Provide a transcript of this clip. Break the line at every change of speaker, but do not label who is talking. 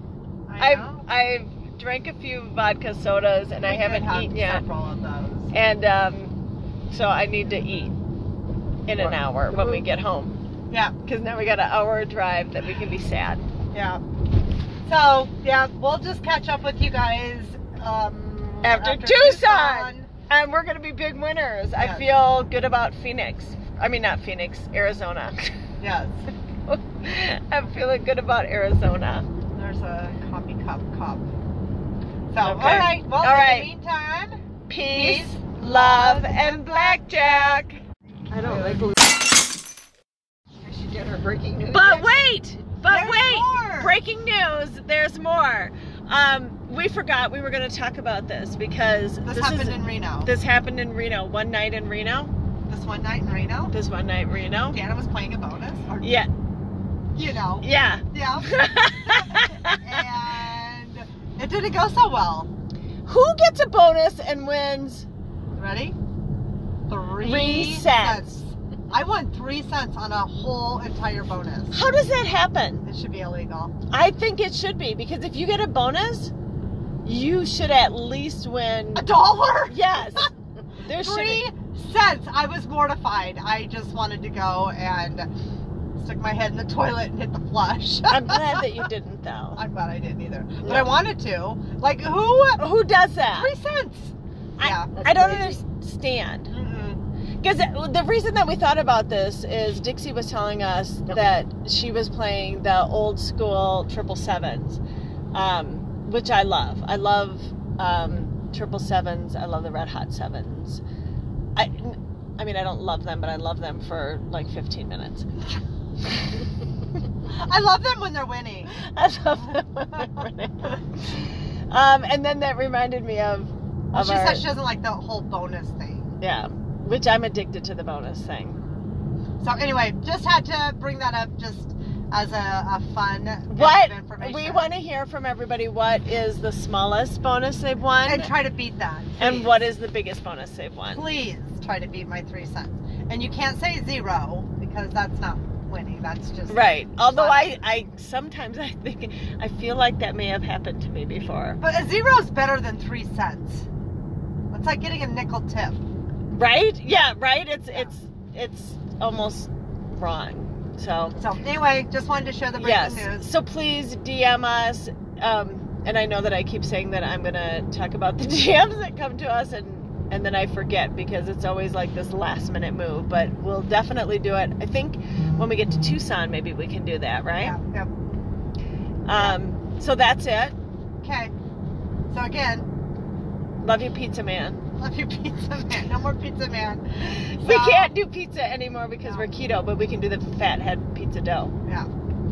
I
I've
know.
I've drank a few vodka sodas and I
We did
haven't
have
eaten yet,
Several of those.
and um, so I need to eat in an
What?
hour when we get home
Yeah,
because now we got an hour drive that we can be sad.
yeah. So yeah, we'll just catch up with you guys um,
After Tucson. And we're gonna be big winners. I
Yes.
feel good about Phoenix. I mean, not Phoenix, Arizona.
Yes,
I'm feeling good about Arizona.
there's a coffee cup cup. So all
Okay.
right. Well,
All
in
right.
the meantime,
Peace, love, and blackjack.
I don't think Lou- she did her breaking news.
But wait, but
There's
wait.
more.
Breaking news. There's more. Um, we forgot we were gonna talk about this because
this,
this,
happened
is
in Reno. This,
this happened in Reno. One night in Reno.
one night in Reno,
This one night in Reno.
Dana was playing a bonus, or,
Yeah,
you know,
yeah.
yeah, and it didn't go so well.
Who gets a bonus and wins?
Ready? Three,
Three cents.
I won three cents on a whole entire bonus.
How does that happen?
It should be illegal.
I think it should be because if you get a bonus, you should at least win.
A dollar?
Yes. There should
Three cents. I was mortified. I just wanted to go and stick my head in the toilet and hit the flush.
I'm glad that you didn't though.
I'm glad I didn't either. But
No.
I wanted to. Like, who?
Who does that?
Three cents.
I-
yeah.
I don't
Crazy.
understand.
Mm-mm.
Because the reason that we thought about this is Dixie was telling us
Yep.
that she was playing the old school triple sevens, um, which I love. I love um, triple sevens. I love the red hot sevens. I, I mean, I don't love them, but I love them for like 15 minutes.
I love them when they're winning.
I love that one. um, and then that reminded me of, of
she
our-
said she doesn't like the whole bonus thing.
yeah, which I'm addicted to the bonus thing.
So anyway, just had to bring that up just as a, a fun bit of
What
information.
we want to hear from everybody: what is the smallest bonus they've won,
and try to beat that.
and
please.
what is the biggest bonus they've won?
Please try to beat my three cents. And you can't say zero because that's not winning. That's just
Right. Although I,
Fun.
I sometimes I think I feel like that may have happened to me before.
But a zero is better than three cents. It's like getting a nickel tip.
Right? Yeah. Right. It's
Yeah.
it's it's almost wrong. So
So anyway, just wanted to share the breaking
yes.
news.
So please DM us. Um, and I know that I keep saying that I'm gonna talk about the DMs that come to us, and and then I forget because it's always like this last minute move. But we'll definitely do it. I think when we get to Tucson, maybe we can do that. Right?
Yeah, yep.
Um. So that's it.
Okay. So again,
Love you, Pizza Man.
love you, Pizza Man. No more Pizza Man.
We
So-
can't do pizza anymore because
No.
we're keto, but we can do the fat head pizza dough,
Yeah.